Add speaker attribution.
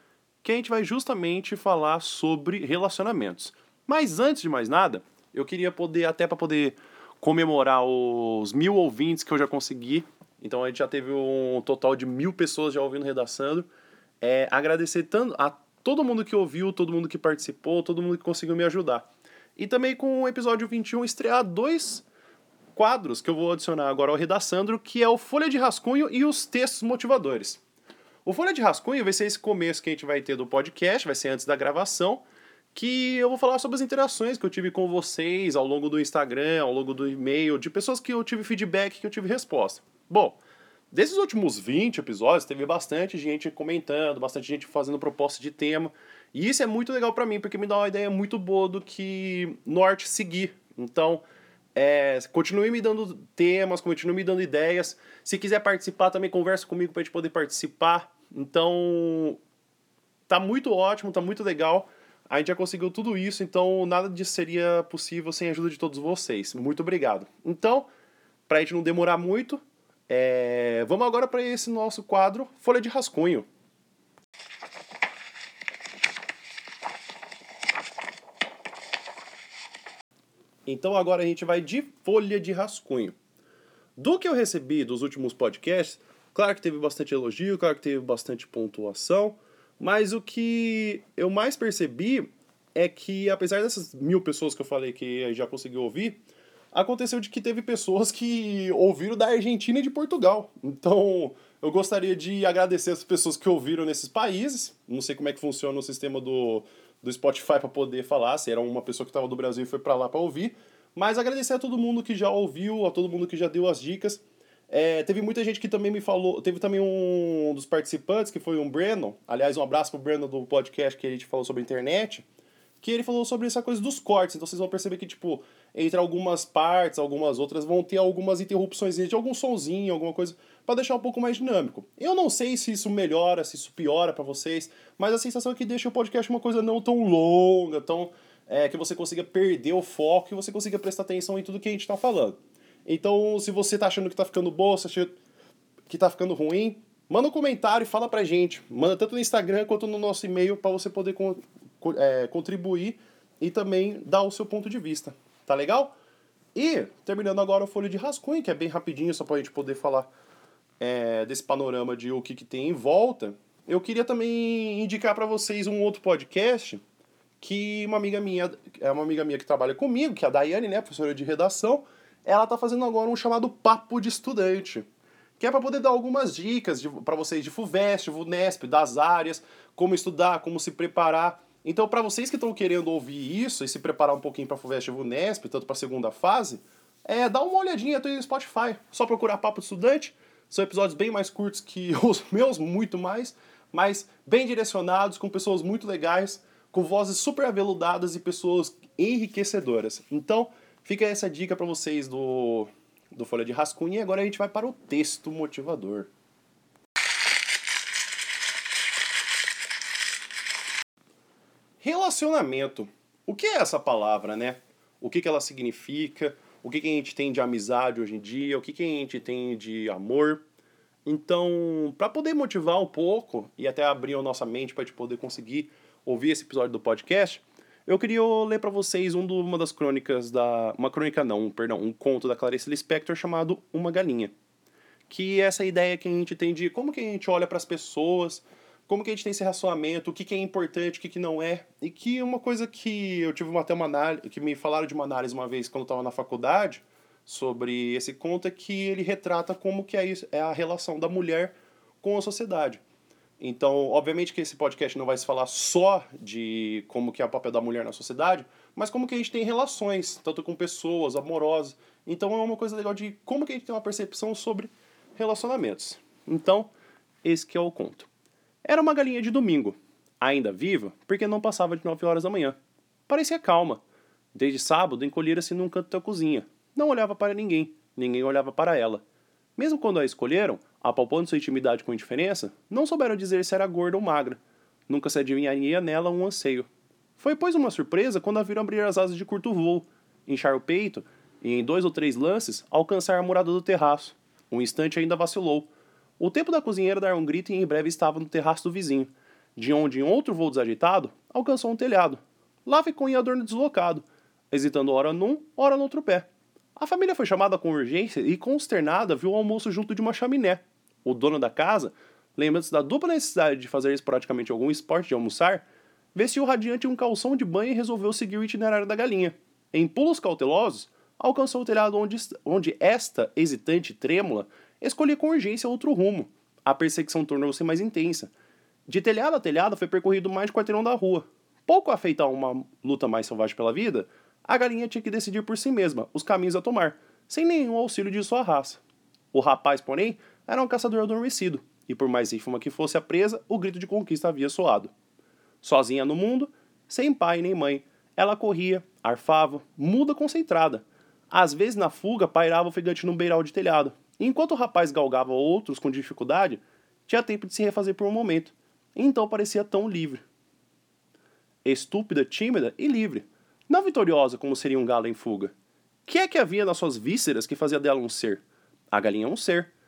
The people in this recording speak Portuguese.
Speaker 1: que a gente vai justamente falar sobre relacionamentos. Mas antes de mais nada, eu queria poder, até para poder comemorar os mil ouvintes que eu já consegui, então a gente já teve um total de mil pessoas já ouvindo Redaçandro, é, agradecer tanto a todo mundo que ouviu, todo mundo que participou, todo mundo que conseguiu me ajudar. E também com o episódio 21 estrear dois quadros que eu vou adicionar agora ao Redaçandro, que é o Folha de Rascunho e os textos motivadores. O Folha de Rascunho vai ser esse começo que a gente vai ter do podcast, vai ser antes da gravação, que eu vou falar sobre as interações que eu tive com vocês ao longo do Instagram, ao longo do e-mail, de pessoas que eu tive feedback, que eu tive resposta. Bom, desses últimos 20 episódios, teve bastante gente comentando, bastante gente fazendo proposta de tema, e isso é muito legal para mim, porque me dá uma ideia muito boa do que norte seguir. Então, é, continue me dando temas, continue me dando ideias. Se quiser participar, também conversa comigo para gente poder participar. Então, tá muito ótimo, tá muito legal. A gente já conseguiu tudo isso, então nada disso seria possível sem a ajuda de todos vocês. Muito obrigado. Então, para a gente não demorar muito, é, vamos agora para esse nosso quadro Folha de Rascunho. Então agora a gente vai de folha de rascunho. Do que eu recebi dos últimos podcasts, claro que teve bastante elogio, claro que teve bastante pontuação, mas o que eu mais percebi é que, apesar dessas mil pessoas que eu falei que já conseguiu ouvir, aconteceu de que teve pessoas que ouviram da Argentina e de Portugal. Então eu gostaria de agradecer as pessoas que ouviram nesses países. Não sei como é que funciona o sistema do, do Spotify para poder falar, se era uma pessoa que estava do Brasil e foi para lá para ouvir. Mas agradecer a todo mundo que já ouviu, a todo mundo que já deu as dicas. É, teve muita gente que também me falou, teve também um dos participantes que foi um Breno, aliás, um abraço pro Breno do podcast que a gente falou sobre internet, que ele falou sobre essa coisa dos cortes, então vocês vão perceber que, tipo, entre algumas partes, algumas outras, vão ter algumas interrupções de algum sonzinho, alguma coisa, para deixar um pouco mais dinâmico. Eu não sei se isso melhora, se isso piora para vocês, mas a sensação é que deixa o podcast uma coisa não tão longa, tão é, que você consiga perder o foco e você consiga prestar atenção em tudo que a gente tá falando. Então, se você tá achando que tá ficando bom, se achando que tá ficando ruim, manda um comentário e fala pra gente. Manda tanto no Instagram quanto no nosso e-mail para você poder con é, contribuir e também dar o seu ponto de vista. Tá legal? E terminando agora o folho de rascunho, que é bem rapidinho, só pra gente poder falar é, desse panorama de o que, que tem em volta, eu queria também indicar para vocês um outro podcast que uma amiga minha, é uma amiga minha que trabalha comigo, que é a Daiane, né, professora de redação, ela tá fazendo agora um chamado Papo de Estudante, que é para poder dar algumas dicas para vocês de FUVEST, VUNESP, das áreas, como estudar, como se preparar. Então, para vocês que estão querendo ouvir isso e se preparar um pouquinho para FUVEST e VUNESP, tanto para a segunda fase, é, dá uma olhadinha, tem no Spotify, só procurar Papo de Estudante, são episódios bem mais curtos que os meus, muito mais, mas bem direcionados, com pessoas muito legais, com vozes super aveludadas e pessoas enriquecedoras. Então, fica essa dica para vocês do, do Folha de Rascunho. E agora a gente vai para o texto motivador. Relacionamento. O que é essa palavra, né? O que, que ela significa? o que, que, a gente tem de amizade hoje em dia, o que, que a gente tem de amor. Então, para poder motivar um pouco e até abrir a nossa mente para a gente poder conseguir ouvir esse episódio do podcast, eu queria ler para vocês um do, uma das crônicas da. Uma crônica, não, um, perdão, um conto da Clarice Lispector chamado Uma Galinha. Que é essa ideia que a gente tem de como que a gente olha para as pessoas, como que a gente tem esse relacionamento, o que, que é importante, o que, que não é. E que uma coisa que eu tive uma, até uma análise, que me falaram de uma análise uma vez quando eu estava na faculdade, sobre esse conto, é que ele retrata como que é, isso, é a relação da mulher com a sociedade. Então, obviamente que esse podcast não vai se falar só de como que é o papel da mulher na sociedade, mas como que a gente tem relações, tanto com pessoas, amorosas. Então é uma coisa legal de como que a gente tem uma percepção sobre relacionamentos. Então, esse que é o conto. Era uma galinha de domingo, ainda viva porque não passava de 9 horas da manhã. Parecia calma. Desde sábado encolhera-se num canto da cozinha. Não olhava para ninguém, ninguém olhava para ela. Mesmo quando a escolheram, apalpando sua intimidade com indiferença, não souberam dizer se era gorda ou magra. Nunca se adivinharia nela um anseio. Foi, pois, uma surpresa quando a viram abrir as asas de curto voo. inchar o peito e, em dois ou três lances, alcançar a murada do terraço. Um instante ainda vacilou. O tempo da cozinheira dar um grito e em breve estava no terraço do vizinho, de onde, em outro voo desajeitado, alcançou um telhado. Lá ficou em adorno deslocado, hesitando ora num, ora no outro pé. A família foi chamada com urgência e, consternada, viu o almoço junto de uma chaminé. O dono da casa, lembrando-se da dupla necessidade de fazer esporadicamente algum esporte de almoçar, vestiu radiante um calção de banho e resolveu seguir o itinerário da galinha. Em pulos cautelosos, alcançou o telhado onde, onde esta, hesitante e trêmula, escolhia com urgência outro rumo. A perseguição tornou-se mais intensa. De telhado a telhado foi percorrido mais de quarteirão da rua. Pouco afeita a uma luta mais selvagem pela vida, a galinha tinha que decidir por si mesma os caminhos a tomar, sem nenhum auxílio de sua raça. O rapaz, porém, era um caçador adormecido, e por mais ínfima que fosse a presa, o grito de conquista havia soado. Sozinha no mundo, sem pai nem mãe, ela corria, arfava, muda concentrada. Às vezes, na fuga, pairava ofegante no beiral de telhado. E Enquanto o rapaz galgava outros com dificuldade, tinha tempo de se refazer por um momento. Então parecia tão livre. Estúpida, tímida e livre. Não vitoriosa como seria um galo em fuga. Que é que havia nas suas vísceras que fazia dela um ser? A galinha é um ser.